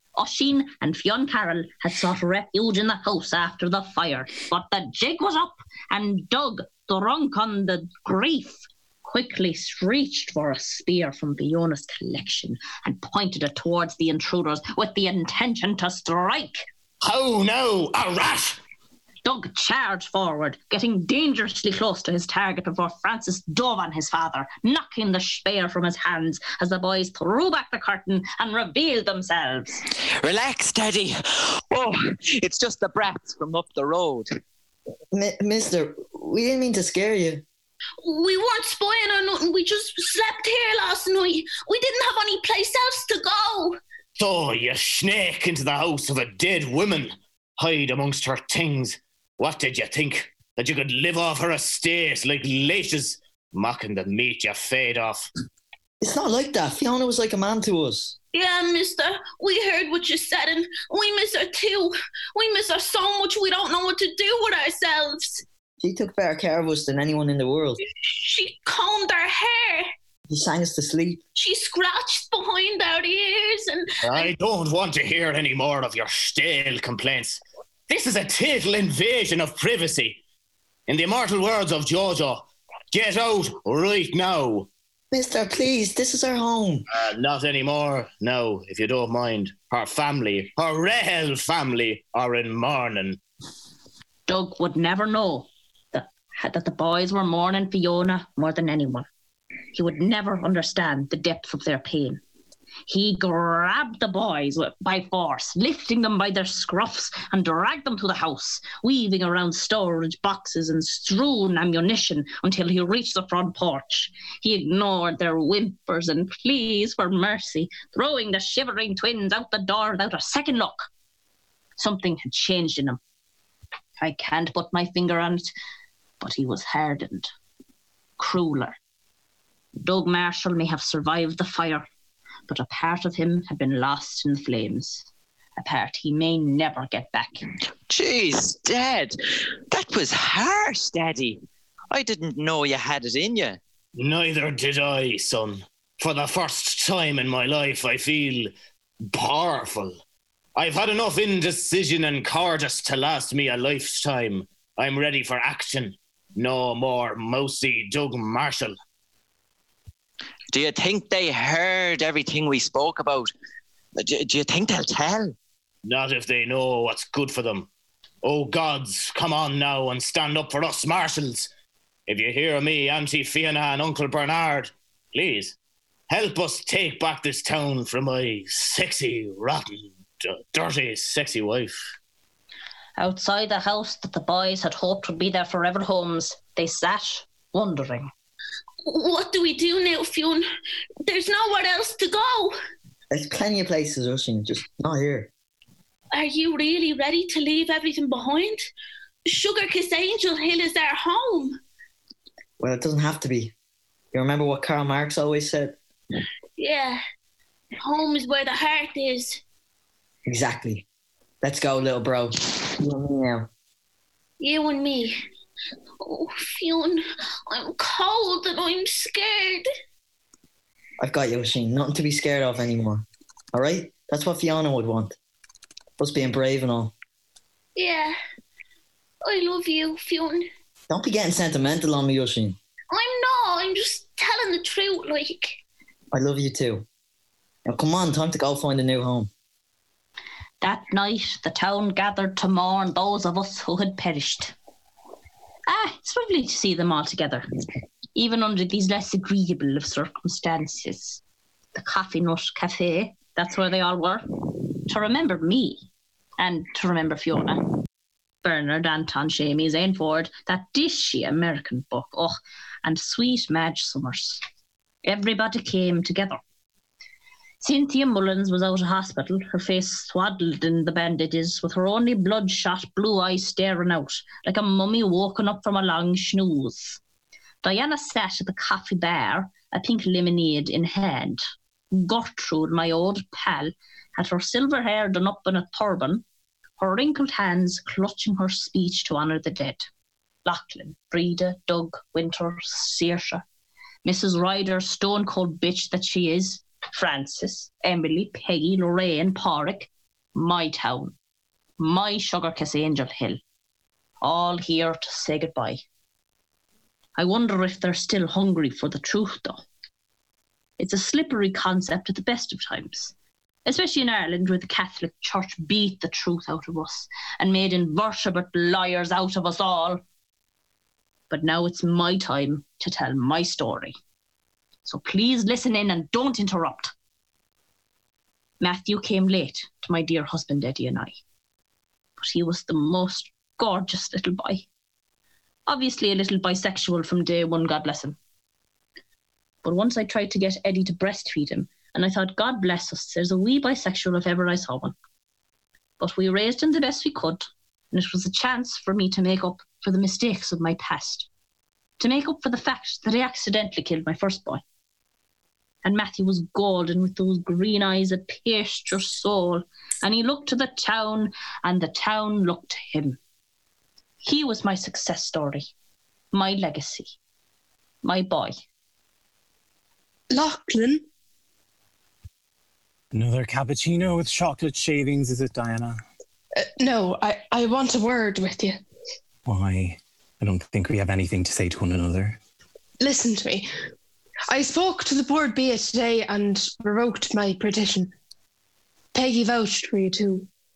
Oisin and Fionn Carroll had sought refuge in the house after the fire, but the jig was up, and Doug, drunk on the grief, quickly reached for a spear from Fiona's collection and pointed it towards the intruders with the intention to strike. Oh no, a rat! Doug charged forward, getting dangerously close to his target before Frances dove on his father, knocking the spear from his hands as the boys threw back the curtain and revealed themselves. Relax, Daddy. Oh, it's just the brats from up the road. M- mister, we didn't mean to scare you. We weren't spying or nothing. We just slept here last night. We didn't have any place else to go. So you snake into the house of a dead woman, hide amongst her things. What did you think? That you could live off her estate like leeches, mocking the meat you fed off? It's not like that. Fiona was like a man to us. Yeah, mister. We heard what you said and we miss her too. We miss her so much we don't know what to do with ourselves. She took better care of us than anyone in the world. She combed our hair. He sang us to sleep. She scratched behind our ears and I don't want to hear any more of your stale complaints. This is a total invasion of privacy. In the immortal words of Jojo, get out right now. Mister, please, this is our home. Uh, not anymore. No, if you don't mind. Her family, her real family, are in mourning. Doug would never know the had that the boys were mourning Fiona more than anyone. He would never understand the depth of their pain. He grabbed the boys by force, lifting them by their scruffs and dragged them to the house, weaving around storage boxes and strewn ammunition until he reached the front porch. He ignored their whimpers and pleas for mercy, throwing the shivering twins out the door without a second look. Something had changed in him. I can't put my finger on it, but he was hardened, crueler. Doug Marshall may have survived the fire, but a part of him had been lost in the flames. A part he may never get back. Jeez, Dad, that was harsh, Daddy. I didn't know you had it in you. Neither did I, son. For the first time in my life, I feel powerful. I've had enough indecision and cowardice to last me a lifetime. I'm ready for action. No more mousy Doug Marshall. Do you think they heard everything we spoke about? Do, do you think they'll tell? Not if they know what's good for them. Oh, gods, come on now and stand up for us, marshals. If you hear me, Auntie Fiona and Uncle Bernard, please help us take back this town from my sexy, rotten, d- dirty, sexy wife. Outside the house that the boys had hoped would be their forever homes, they sat, wondering. What do we do now, Fionn? There's nowhere else to go. There's plenty of places, Rushing, just not here. Are you really ready to leave everything behind? SugarKissAngel Hill is our home. Well, it doesn't have to be. You remember what Karl Marx always said? Yeah. Home is where the heart is. Exactly. Let's go, little bro. You and me now. You and me. Oh, Fionn, I'm cold and I'm scared. I've got you, Machine. Nothing to be scared of anymore. All right? That's what Fiona would want. Us being brave and all. Yeah. I love you, Fionn. Don't be getting sentimental on me, Oisin. I'm not. I'm just telling the truth, like. I love you too. Now, come on, time to go find a new home. That night, the town gathered to mourn those of us who had perished. Ah, it's lovely to see them all together, even under these less agreeable of circumstances. The CoffeeNut Cafe, that's where they all were, to remember me and to remember Fiona. Bernard, Anton, Seamie, Zane Ford, that dishy American book, oh, and sweet Madge Summers. Everybody came together. Cynthia Mullins was out of hospital, her face swaddled in the bandages, with her only bloodshot blue eyes staring out, like a mummy woken up from a long snooze. Diana sat at the coffee bar, a pink lemonade in hand. Gertrude, my old pal, had her silver hair done up in a turban, her wrinkled hands clutching her speech to honour the dead. Lochlainn, Breda, Doug, Winter, Seoirse, Mrs. Ryder, stone cold bitch that she is, Frances, Emily, Peggy, Lorraine, Padraig, my town, my SugarKissAngel Hill, all here to say goodbye. I wonder if they're still hungry for the truth, though. It's a slippery concept at the best of times, especially in Ireland where the Catholic Church beat the truth out of us and made invertebrate liars out of us all. But now it's my time to tell my story. So please listen in and don't interrupt. Matthew came late to my dear husband Eddie and I, but he was the most gorgeous little boy. Obviously, a little bisexual from day one, God bless him. But once I tried to get Eddie to breastfeed him, and I thought, God bless us, there's a wee bisexual if ever I saw one. But we raised him the best we could, and it was a chance for me to make up for the mistakes of my past, to make up for the fact that I accidentally killed my first boy. And Matthew was golden with those green eyes that pierced your soul, and he looked to the town, and the town looked to him. He was my success story, my legacy, my boy. Lochlainn, Another cappuccino with chocolate shavings, is it, Diana? uh, no, I, I want a word with you. Why? I don't think we have anything to say to one another. Listen to me. I spoke to the board BA today and revoked my petition. Peggy vouched for you too.